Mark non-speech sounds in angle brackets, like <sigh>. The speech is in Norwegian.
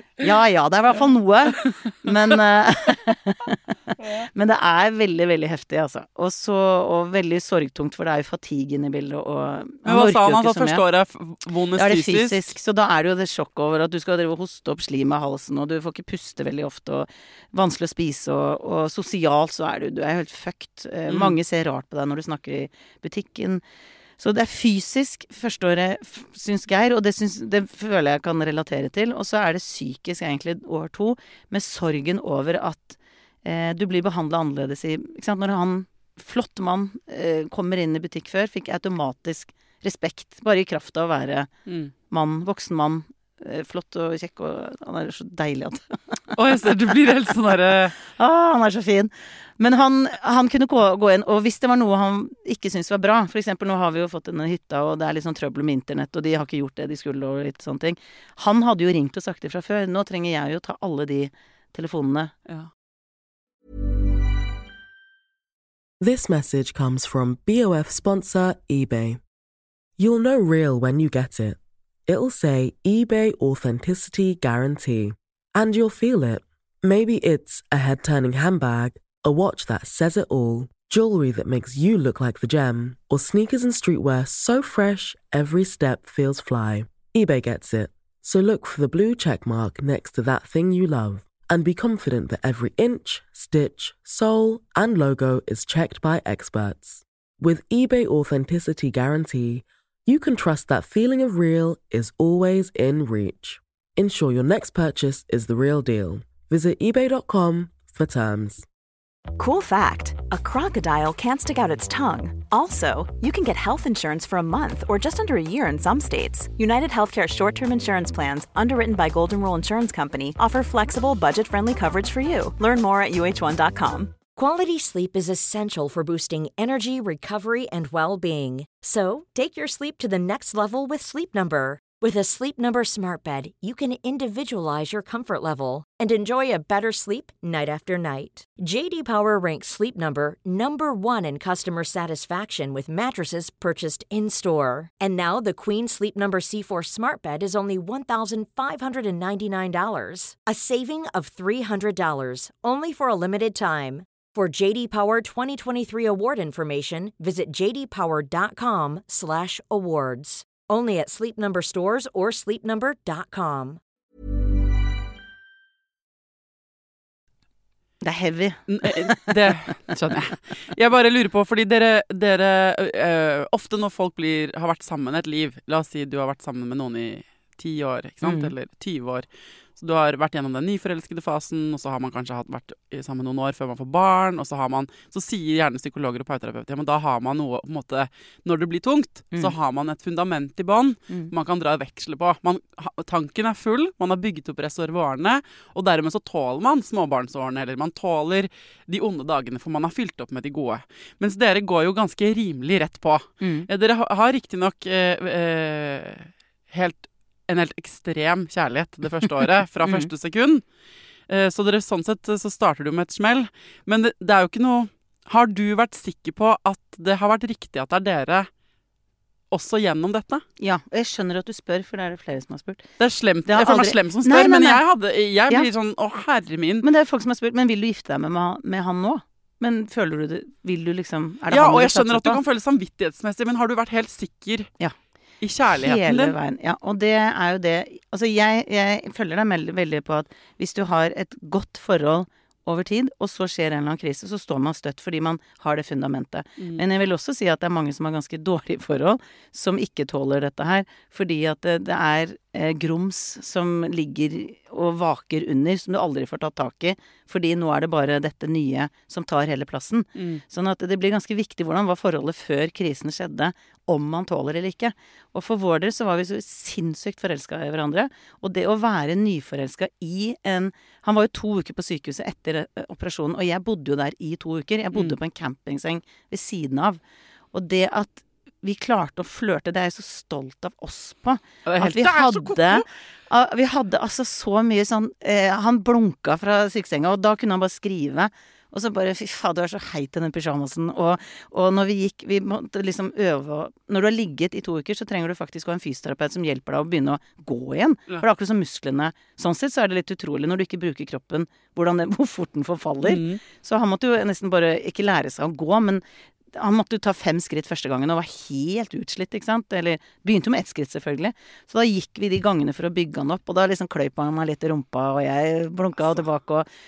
Ja ja, det er i hvert fall noe. Men eh, <laughs> Men det er veldig, veldig heftig, altså. Og så Og veldig sorgtungt, for det er jo fatigue inne i bildet, og Men hva sa han? at så første året er vondest fysisk? Ja, det er fysisk, så da er det jo det sjokk over at du skal drive og hoste opp slim av halsen, og du får ikke puste veldig ofte, og vanskelig å spise, og, og sosialt så er du, du er helt fucked. Eh, Mm. Mange ser rart på deg når du snakker i butikken. Så det er fysisk førsteåret, syns Geir, og det, syns, det føler jeg kan relatere til. Og så er det psykisk egentlig år to, med sorgen over at eh, du blir behandla annerledes i ikke sant? Når han, flott mann, eh, kommer inn i butikk før, fikk automatisk respekt, bare i kraft av å være Mm. mann, voksen mann. Eh, Flott og kjekk, og han er så deilig at Å, jeg ser du blir helt sånn derre <laughs> ah, Han er så fin. Men han, han kunne gå, gå inn, og hvis det var noe han ikke syntes var bra For eksempel, nå har vi jo fått denne hytta, og det er litt sånn trøbbel med internett, og de har ikke gjort det de skulle, og litt sånne ting. Han hadde jo ringt og sagt det fra før. Nå trenger jeg jo ta alle de telefonene. ja. This message comes from BOF sponsor eBay. You'll know real when you get it. It'll say eBay Authenticity Guarantee. And you'll feel it. Maybe it's a head turning handbag, a watch that says it all, jewelry that makes you look like the gem, or sneakers and streetwear so fresh every step feels fly. eBay gets it. So look for the blue check mark next to that thing you love and be confident that every inch, stitch, sole, and logo is checked by experts. With eBay Authenticity Guarantee, you can trust that feeling of real is always in reach. Ensure your next purchase is the real deal. Visit eBay.com for terms. Cool fact a crocodile can't stick out its tongue. Also, you can get health insurance for a month or just under a year in some states. United Healthcare short term insurance plans, underwritten by Golden Rule Insurance Company, offer flexible, budget friendly coverage for you. Learn more at uh1.com. Quality sleep is essential for boosting energy, recovery, and well being. So, take your sleep to the next level with Sleep Number. With a Sleep Number smart bed, you can individualize your comfort level and enjoy a better sleep night after night. JD Power ranks Sleep Number number one in customer satisfaction with mattresses purchased in store. And now the Queen Sleep Number C4 smart bed is only $1,599, a saving of $300, only for a limited time. For JD Power 2023 award information, visit jdpower.com/awards. Only at Sleep Number stores or sleepnumber.com. Det er heavy. Eh, Det skjønner jeg. Jeg bare lurer på, fordi dere, dere øh, Ofte når folk blir, har vært sammen et liv La oss si du har vært sammen med noen i ti år, ikke sant? Mm. eller 20 år. Så du har vært gjennom den nyforelskede fasen, og så har man kanskje hatt, vært sammen noen år før man får barn, og så har man Så sier gjerne psykologer og pauterapeuter ja, men da har man noe på en måte Når det blir tungt, Mm. så har man et fundament i bånn Mm. man kan dra veksler på. Man, tanken er full, man har bygget opp reservoarene, og dermed så tåler man småbarnsårene, eller man tåler de onde dagene, for man har fylt opp med de gode. Mens dere går jo ganske rimelig rett på. Mm. Eh, Dere har, har riktignok eh, eh, helt, en helt ekstrem kjærlighet det første <laughs> året, fra Mm. første sekund. Eh, så dere, sånn sett så starter du med et smell. Men det, det er jo ikke noe Har du vært sikker på at det har vært riktig at det er dere også gjennom dette? Ja, og jeg skjønner at du spør, for det er det flere som har spurt. Det er slemt. Det jeg føler meg slem som Nei, spør, nei, men jeg, hadde, jeg Ja. blir sånn Å, herre min. Men det er folk som har spurt, men vil du gifte deg med, med han nå? Men føler du det Vil du liksom det Ja, og jeg skjønner at du kan føle samvittighetsmessig, men har du vært helt sikker Ja. I kjærligheten Hele din? veien. Ja, og det er jo det Altså, jeg, jeg følger deg veldig, veldig på at hvis du har et godt forhold over tid, og så skjer en eller annen krise, så står man støtt fordi man har det fundamentet. Mm. Men jeg vil også si at det er mange som har ganske <laughs> dårlige forhold, som ikke tåler dette her. Fordi at det, det er eh, grums som ligger og vaker under, som du aldri får tatt tak i. Fordi nå er det bare dette nye som tar hele plassen. Mm. Sånn at det blir ganske viktig hvordan var forholdet før krisen skjedde, om man tåler eller ikke. Og for vår del så var vi så sinnssykt forelska i hverandre. Og det å være nyforelska i en Han var jo to uker på sykehuset etter eh, operasjonen, og jeg bodde jo der i to uker. Jeg bodde Mm. på en campingseng ved siden av. Og det at vi klarte å flørte, det er jeg så stolt av oss på. At vi hadde. Vi hadde altså så mye sånn eh, Han blunka fra sykesenga, og da kunne han bare skrive. Og så bare Fy faen, du er så heit i den pysjamasen. Og, og når vi gikk Vi måtte liksom øve Når du har ligget i to uker, så trenger du faktisk å ha en fysioterapeut som hjelper deg å begynne å gå igjen. Ja. For det er akkurat som musklene. Sånn sett så er det litt utrolig når du ikke bruker kroppen, hvordan det, <laughs> hvor fort den forfaller. Mm. Så han måtte jo nesten bare ikke lære seg å gå, men han måtte jo ta fem skritt første gangen og var helt utslitt, ikke sant. Eller begynte jo med ett skritt, selvfølgelig. Så da gikk vi de gangene for å bygge han opp, og da liksom kløyp han meg litt i rumpa, og jeg blunka tilbake, og,